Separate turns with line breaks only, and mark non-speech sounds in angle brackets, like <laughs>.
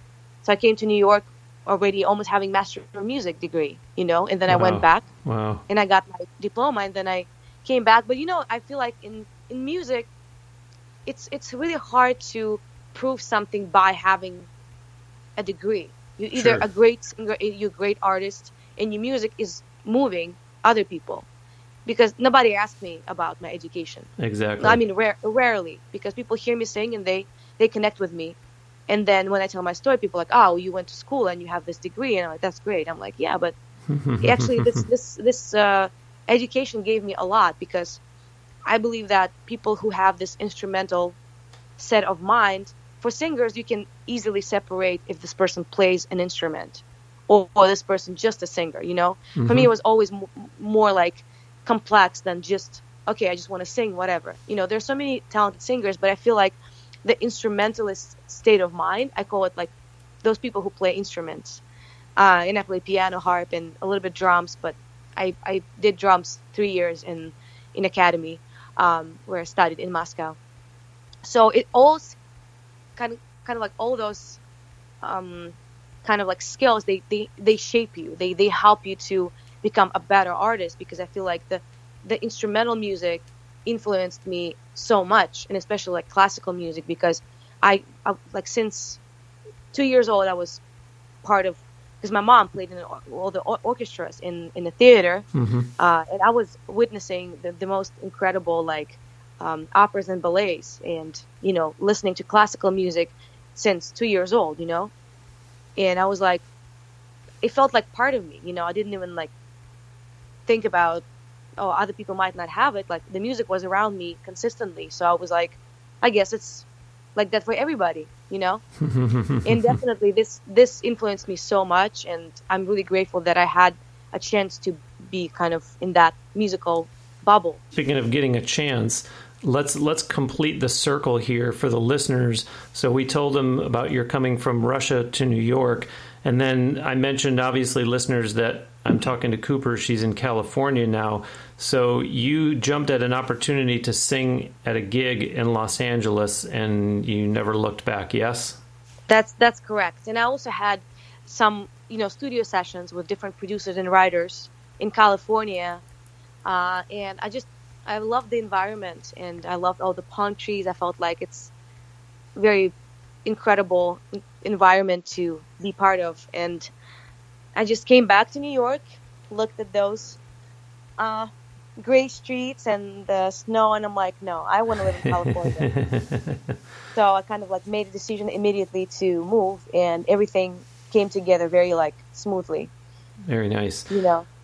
so I came to New York already almost having master of music degree. You know, and then I went back
Wow.
and I got my diploma and then I came back. But you know, I feel like in in music, it's it's really hard to prove something by having a degree. You either
Sure.
a great singer, you're a great artist, and your music is moving other people. Because nobody asked me about my education.
Exactly.
I mean, rare, rarely because people hear me sing and they they connect with me. And then when I tell my story, people are like, "Oh, you went to school and you have this degree," and I'm like, "That's great." I'm like, "Yeah, but <laughs> actually this this this uh, education gave me a lot because I believe that people who have this instrumental set of mind for singers you can easily separate if this person plays an instrument or, or this person just a singer you know for me it was always m- more like complex than just okay i just want to sing whatever you know there's so many talented singers but i feel like the instrumentalist state of mind i call it like those people who play instruments uh, and I play piano, harp, and a little bit drums. But I, I did drums three years in in academy um, where I studied in Moscow. So it all kind of kind of like all those um, kind of like skills they, they they shape you. They they help you to become a better artist because I feel like the the instrumental music influenced me so much, and especially like classical music because I, I like since two years old, I was part of because my mom played in all the orchestras in in the theater, mm-hmm. uh, and I was witnessing the, the most incredible like um, operas and ballets, and you know, listening to classical music since two years old. You know, and I was like, it felt like part of me. You know, I didn't even like think about oh other people might not have it. Like the music was around me consistently, so I was like, I guess it's like that for everybody you know? <laughs> And definitely this this influenced me so much. And i'm really grateful that i had a chance to be kind of in that musical bubble.
Speaking of getting a chance let's let's complete the circle here for the listeners. So we told them about your coming from russia to new york. And then i mentioned obviously listeners that i'm talking to cooper she's in california now so you jumped at an opportunity to sing at a gig in Los Angeles, and you never looked back. Yes,
that's that's correct. And I also had some, you know, studio sessions with different producers and writers in California, uh, and I just I loved the environment, and I loved all the palm trees. I felt like it's very incredible environment to be part of, and I just came back to New York, looked at those uh, gray streets and the snow and i'm like no i want to live in california <laughs> so i kind of like made a decision immediately to move and everything came together very like smoothly
very nice
you know